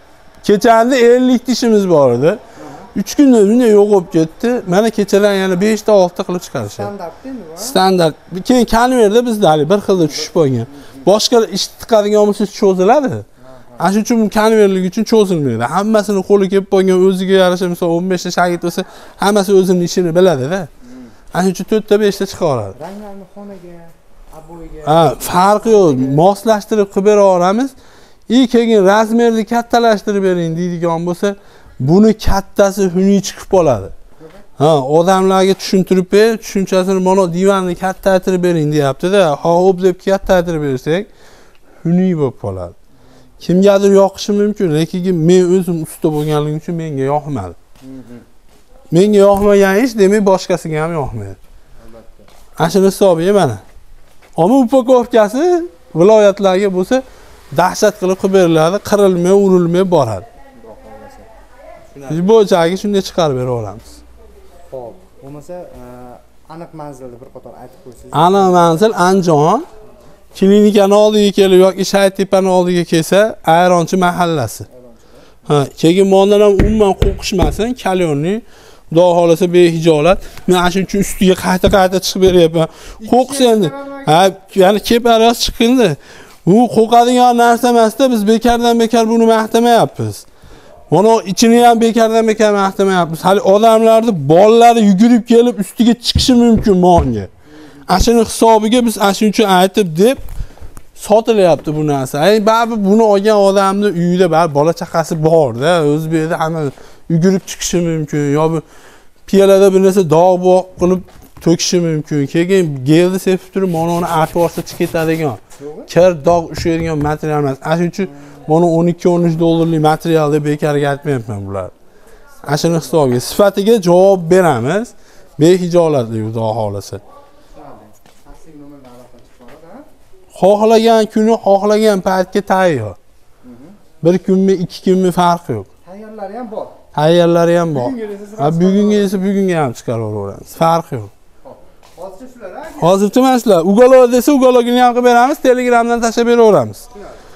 kechanda ellik tishimiz bor edi. Uch kunda bunday yo'q bo'lib ketdi. Mana kechadan yana beshta oltita qilib chiqarishadi. Standart keyin konvertda bizda haligi bir xilda tushib qolgan. Boshqa ish tiqadigan bo'lsa cho'ziladi. Ana shuning uchun bu konvertlik uchun cho'zilmaydi. Hammasini qo'li kelib qolgan o'ziga yarasha misol o'n beshta shagird bo'lsa hammasi o'zini ishini biladida. Ana shuning uchun to'rtta beshta chiqaveradi. Ranglarni xonaga farqi yo'q. Moslashtirib qilib bera olamiz. И keyin razmerni kattalashtirib bering deydigan bo'lsa buni kattasi xunuk chiqib qoladi. Ha odamlarga tushuntirib ber tushunchasini mana divanni kattaytirib bering deyaptida ho'p deb kattaytirib bersak xunuk bo'lib qoladi. Kimgadir yoqishi mumkin lekin men o'zim usta bo'lganligim uchun menga yoqmadi. Menga yoqmagan ish demak boshqasiga ham yoqmaydi. Ana shuni hisobiga mana Ammo upakovkasi viloyatlarga bo'lsa dahshat qilib qilib beriladi, qirilmay, urilmay boradi. Bo'chagi shunday chiqarib beraveramiz. Xo'p, bo'lmasa e, aniq manzilni bir qator aytib qo'ysangiz Aniq manzil Andijon klinikani oldiga kelib yoki Shaytepani oldiga kelsa, Ayronchi mahallasi. Ha, keyin bundan ham umuman qo'rqishmasin, kalyonning Xudo xolasa behijolat. Men ana shuning uchun ustiga qayta-qayta chiqib beryapman. Qo'rqsa endi. Ha, ya'ni keparas chiqindi. Bu qo'rqadigan narsa emasda, biz bekardan bekar buni maqtamayapmiz. Mana ichini ham bekardan bekar maqtamayapmiz. Hali odamlarni bolalari yugurib kelib ustiga chiqishi mumkin monga. Ana shuni hisobiga biz ana shuning uchun aytib deb sotilyapti bu narsa. ya'ni baribir buni olgan odamni uyida baribir bola chaqasi borda o'zi bu yerda hamma yugurib chiqishi mumkin yo bu piyalada bir narsa dog' bo'q qilib to'kishi mumkin. Keyin gelni sepib turib, mana uni artib olsa chiqib ketadigan. Kir dog' ushlaydigan material emas. Ana shuning uchun mana 12-13 dollarlik material deb bekarga aytmayapman bular. Ana shuni hisobiga sifatiga javob beramiz. Behijolatlik xudo ha? xohlagan kuni xohlagan paytga tayyor bir kunmi ikki kunmi farqi yo'q tayyorlari ham bor tayyorlari ham bor Bugungi esa bugunga ham chiqaraveramiz farqi yo'q hozircha mana shular ugolo desa ugologini ham qilib beramiz telegramdan tashlab beraveramiz.